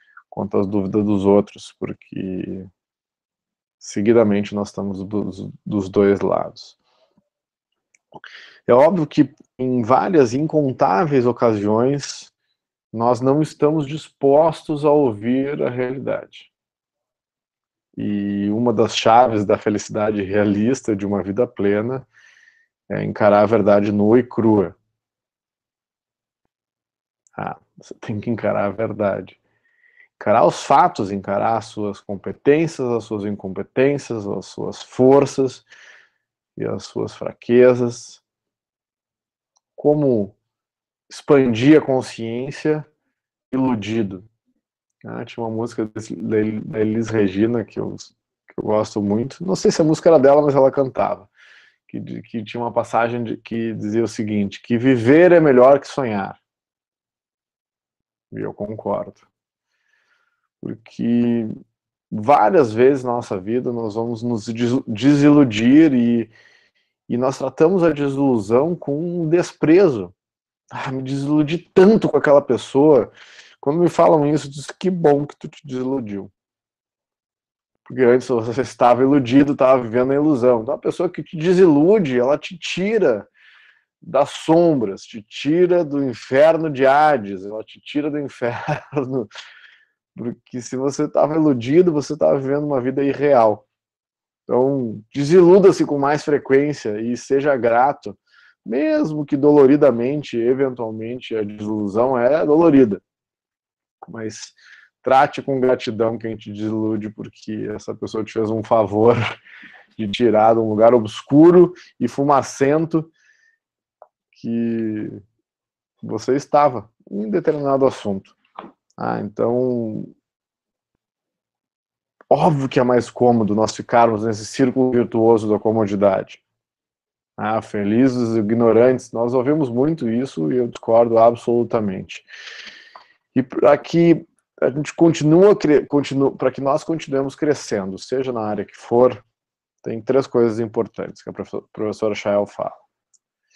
quanto às dúvidas dos outros, porque seguidamente nós estamos dos, dos dois lados. É óbvio que em várias incontáveis ocasiões nós não estamos dispostos a ouvir a realidade. E uma das chaves da felicidade realista de uma vida plena é encarar a verdade nua e crua. Ah, você tem que encarar a verdade. Encarar os fatos, encarar as suas competências, as suas incompetências, as suas forças e as suas fraquezas. Como expandir a consciência iludido. Ah, tinha uma música da Elis Regina que eu, que eu gosto muito. Não sei se a música era dela, mas ela cantava. Que, que tinha uma passagem de, que dizia o seguinte: que viver é melhor que sonhar. E eu concordo. Porque várias vezes na nossa vida nós vamos nos desiludir e, e nós tratamos a desilusão com um desprezo. Ah, me desiludi tanto com aquela pessoa quando me falam isso, diz que bom que tu te desiludiu. Porque antes você estava iludido, estava vivendo a ilusão. Então a pessoa que te desilude, ela te tira das sombras, te tira do inferno de Hades, ela te tira do inferno. Porque se você estava iludido, você estava vivendo uma vida irreal. Então, desiluda-se com mais frequência e seja grato, mesmo que doloridamente, eventualmente, a desilusão é dolorida mas trate com gratidão quem te desilude, porque essa pessoa te fez um favor de tirar de um lugar obscuro e fumacento que você estava em determinado assunto. Ah, então, óbvio que é mais cômodo nós ficarmos nesse círculo virtuoso da comodidade. Ah, felizes ignorantes, nós ouvimos muito isso e eu discordo absolutamente. E para que a gente continua, continua para que nós continuemos crescendo, seja na área que for, tem três coisas importantes que a professora Chael fala,